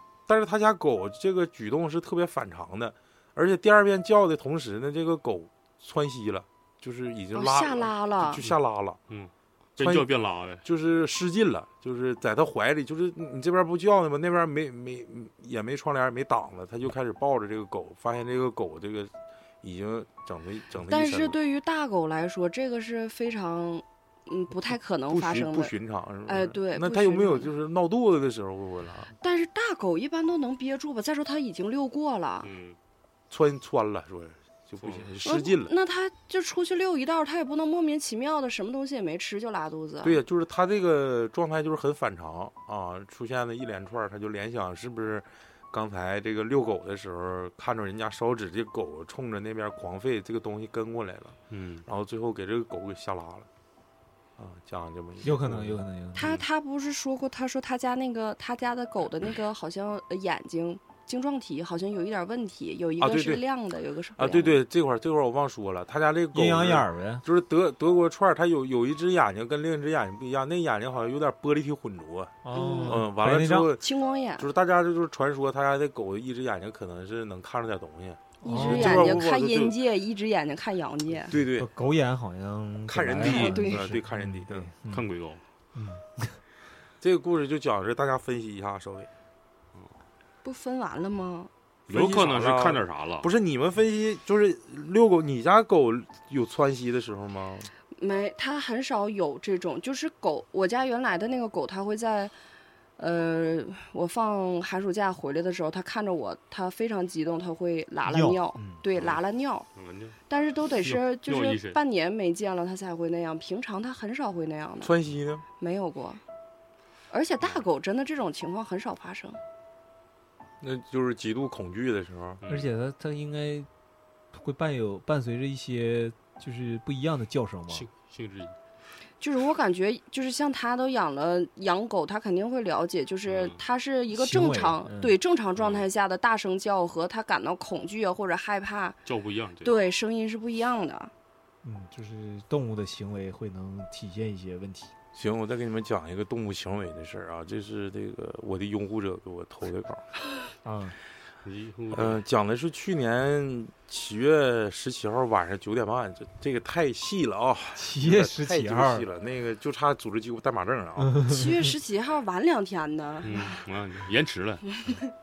但是他家狗这个举动是特别反常的，而且第二遍叫的同时呢，这个狗窜稀了，就是已经哦拉、下拉了就，下拉了。边叫边拉呗，就是失禁了，就是在他怀里，就是你你这边不叫呢吗？那边没没也没窗帘也没挡着，他就开始抱着这个狗，发现这个狗这个已经整的整的但一身是了，对于大狗来说，这个是非常嗯不太可能不发寻生不的。寻常是吧？哎对那不他有寻没有常就是闹肚子的时候会不会拉？但是大狗一般都能憋住吧？再说它已经溜过了，嗯，穿穿了说是就不行，呃失禁了。那它就出去溜一道，它也不能莫名其妙的什么东西也没吃就拉肚子。对呀，就是他这个状态就是很反常啊，出现了一连串儿，他就联想是不是刚才这个遛狗的时候看着人家烧纸，这狗冲着那边狂吠，这个东西跟过来了。嗯，然后最后给这个狗给吓拉了，啊，讲这么一个有可能，故事有可能，有可能。嗯他他不是说过，他说他家那个他家的狗的那个好像呃眼睛晶状体好像有一点问题，有一啊个对是对亮的，有一个是啊，不对亮对，的，这块儿这块儿我忘说了，他家这个狗阴阳是眼儿呗，就是德德国串儿，它有有一只眼睛跟另一只眼睛不一样，那眼睛好像有点玻璃体混浊，哦嗯，完了之后青光眼就，是大家这就是传说，他家这狗一只眼睛可能是能看着点东西，一哦只这眼睛块儿看我阴就界，一只眼睛看阳界。对对白内障狗眼好像看人低低，对啊对看人低对，嗯看鬼狗，这个故事就讲是大家分析一下，稍微不分完了吗？有可能是看着点啥了，不是是你们分析，就是遛狗，你家狗有窜稀的时候吗？没，它很少有这种，就是狗，我家原来的那个狗，它会在，呃，我放寒暑假回来的时候，它看着我，它非常激动，它会拉拉尿尿，嗯对，嗯拉拉尿，闻着但是都得是就尿意是识半年没见了，它才会那样，平常它很少会那样的，窜稀呢？没有过。而且大嗯狗真的这种情况很少发生，那就是极度恐惧的时候。嗯而且它它应该会伴有伴随着一些就是不一样的叫声吧？性性质就是我感觉，就是像它都养了养狗，它肯定会了解，就是嗯它是一个行正为常、嗯对正常状态下的大声叫和它感到恐惧啊或者害怕，叫不一样，这个对，声音是不一 样的。嗯，就是动物的行为会能体现一些问题。行，我再给你们讲一个动物行为的事儿啊，这是这个我的拥护者给我投的稿。 啊，你嗯嗯、讲的是去年七月十七号晚上九点半，这这个太细了啊，七月这十太七精号细，了，那个就差组织机构代码证了啊。七月十七号晚两天呢，嗯啊，延迟了，